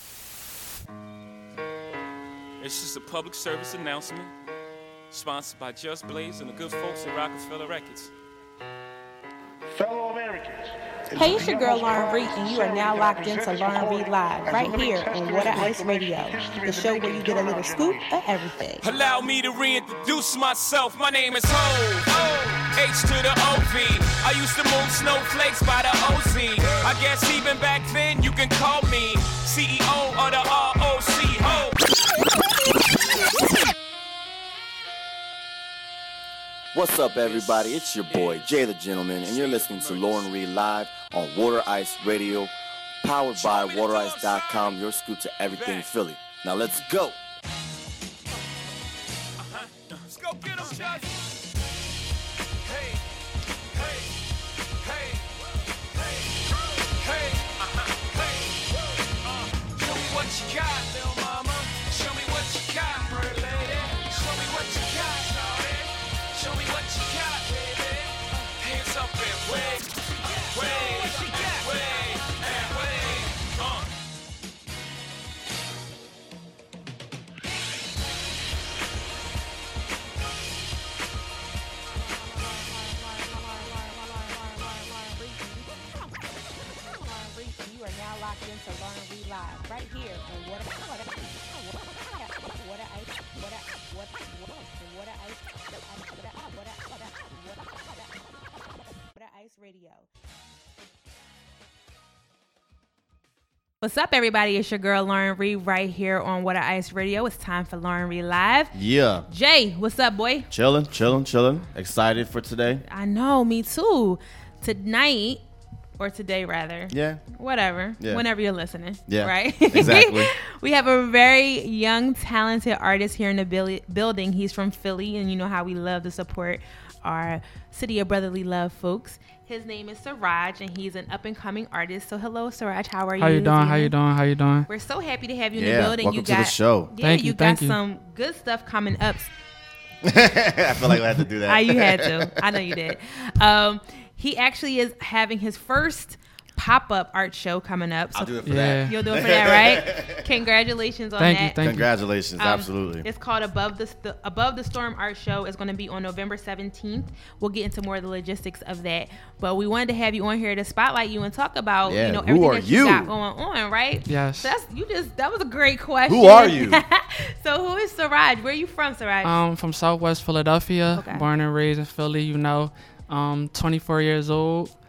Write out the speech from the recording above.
It's just a public service announcement sponsored by Just Blaze and the good folks at Rockefeller Records. Fellow Americans. Hey, it's your girl Lauren Reed, and you are now locked into Lauren Reed Live right here on What Ice Radio, the show where you get a little scoop of everything. Allow me to reintroduce myself. My name is Ho. H to the OV. I used to move snowflakes by the OZ. I guess even back then you can call me CEO of the ROC. Ho. What's up, everybody? It's your boy, Jay the Gentleman, and you're listening to Lauren Reed Live on Water Ice Radio, powered by WaterIce.com, your scoop to everything Philly. Now let's go. Let's go get 'em, Judge. Hey, hey, hey, hey, hey, uh-huh, hey, uh, show me what you got, little mama. Show me what you got, pretty lady. Show me what you got, shawty. Show me what you got, baby. Hands up and wave, wave, wave, and wave. Uh. You are now locked into Lauren Reed Live right here on What Ice, What What What Ice Radio. What's up, everybody? It's your girl Lauren Reed right here on What Ice Radio. It's time for Lauren Reed Live. Yeah. Jay, what's up, boy? Chilling, chilling, chilling. Excited for today. I know, me too. Tonight, or today rather. Yeah. Whatever. Yeah. Whenever you're listening. Yeah, Right? exactly. we have a very young, talented artist here in the buil- building. He's from Philly, and you know how we love to support our city of brotherly love folks. His name is Siraj, and he's an up and coming artist. So, hello, Siraj. How are How you? you this doing? How you evening? doing? How you doing? We're so happy to have you in Yeah, the building. welcome you to the got, show. Yeah, Thank you, you, got thank you. some good stuff coming up. I feel like I had to do that. Ah, you had to. I know you did. Um, he actually is having his first pop up art show coming up. So I'll do it for Yeah. that. You'll do it for that, right? Congratulations on Thank that. you, thank Congratulations, Um, absolutely. It's called Above the, St- Above the Storm Art Show. It's going to be on November 17th. We'll get into more of the logistics of that. But we wanted to have you on here to spotlight you and talk about, Yeah, you know, who everything are that you, you? got going on, right? Yes. So that's, you just, that was a great question. Who are you? so who is Siraj? Where are you from, Siraj? Um, from Southwest Philadelphia, Okay. born and raised in Philly. You know, um, 24 years old.